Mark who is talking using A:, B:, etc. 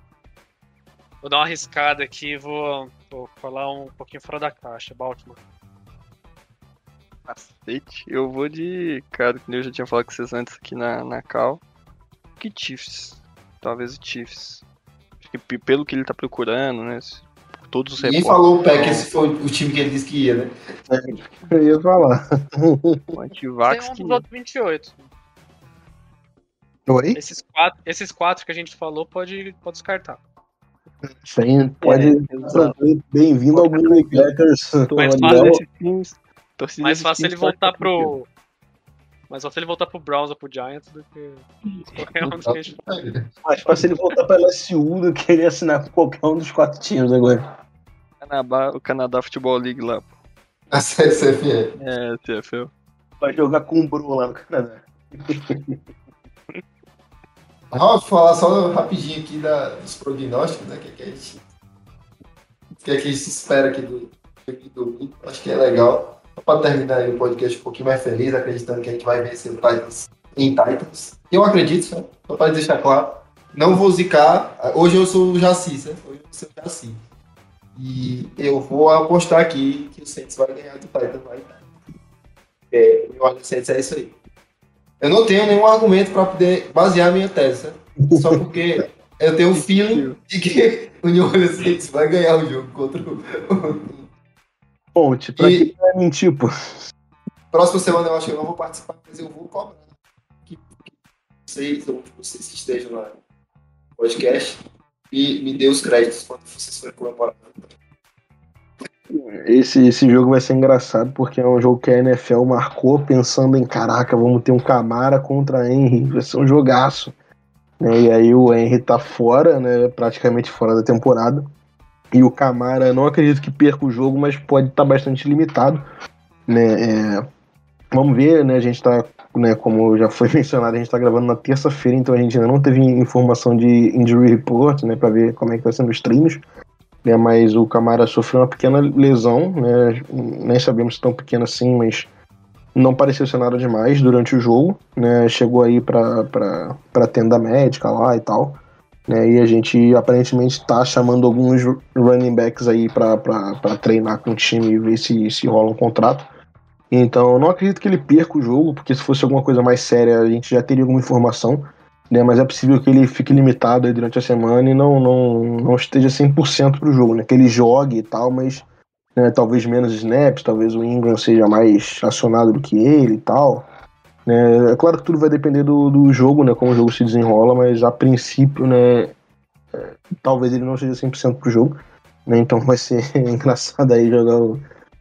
A: Vou dar uma arriscada aqui vou, vou falar um pouquinho fora da caixa. Baltimore.
B: Cacete, eu vou de. Cara, que eu já tinha falado com vocês antes aqui na, na Cal. Que Chiefs. Talvez o Chiefs. Acho que pelo que ele tá procurando, né? Todos os
C: Ninguém falou o Pack, esse foi o time que ele disse que ia, né?
D: Eu ia falar.
B: O Antivax.
A: Tem um dos outros 28.
D: Oi?
A: Esses quatro, esses quatro que a gente falou pode, pode descartar.
D: Sim, pode. É, Bem-vindo ao Green Bay Packers.
A: Mais fácil, mais fácil ele voltar pro. Mais fácil ele voltar pro Browns ou pro Giants do que qualquer um dos que a gente
D: Mais fácil ele voltar pra LSU do que ele assinar com qualquer um dos quatro times agora.
B: Canadá, o Canadá Futebol League lá.
C: A CFL.
B: É, CFL.
D: Vai jogar com o Bru lá no Canadá.
C: Vou falar só rapidinho aqui da, dos prognósticos, né? Que, que a gente que, é que se espera aqui do, do domingo. Acho que é legal. Para terminar o podcast um pouquinho mais feliz, acreditando que a gente vai vencer o Titans em Titans. Eu acredito, né? só para deixar claro. Não vou zicar. Hoje eu sou o Jaci, certo? Hoje eu sou o Jaci. E eu vou apostar aqui que o Saints vai ganhar do Titans lá É, o New Orleans Saints é isso aí. Eu não tenho nenhum argumento para poder basear minha tese? Só porque eu tenho um feeling de que o New Orleans Saints vai ganhar o jogo contra o.
D: Ponte, pra e... que vai mentir, pô?
C: Próxima semana eu acho que eu não vou participar, mas eu vou cobrar que, que vocês, ou que vocês estejam lá no podcast e me dê os créditos quando vocês forem comemorar.
D: Esse, esse jogo vai ser engraçado porque é um jogo que a NFL marcou pensando em caraca, vamos ter um Camara contra Henry, vai ser um jogaço. Né? E aí o Henry tá fora, né? Praticamente fora da temporada. E o Camara, não acredito que perca o jogo, mas pode estar tá bastante limitado. Né? É, vamos ver, né? A gente tá, né, como já foi mencionado, a gente tá gravando na terça-feira, então a gente ainda não teve informação de injury report, né? Pra ver como é que tá sendo os treinos. Né, mas o Camara sofreu uma pequena lesão, né? Nem sabemos se tão pequena assim, mas não pareceu ser nada demais durante o jogo, né? Chegou aí pra, pra tenda médica lá e tal. Né, e a gente aparentemente está chamando alguns running backs aí para treinar com o time e ver se, se rola um contrato. Então eu não acredito que ele perca o jogo, porque se fosse alguma coisa mais séria a gente já teria alguma informação. Né, mas é possível que ele fique limitado durante a semana e não, não, não esteja 100% para o jogo. Né, que ele jogue e tal, mas né, talvez menos snaps, talvez o Ingram seja mais acionado do que ele e tal. Né? É claro que tudo vai depender do, do jogo, né, como o jogo se desenrola, mas a princípio, né, é, talvez ele não seja 100% pro jogo. Né, então vai ser engraçado aí jogar o,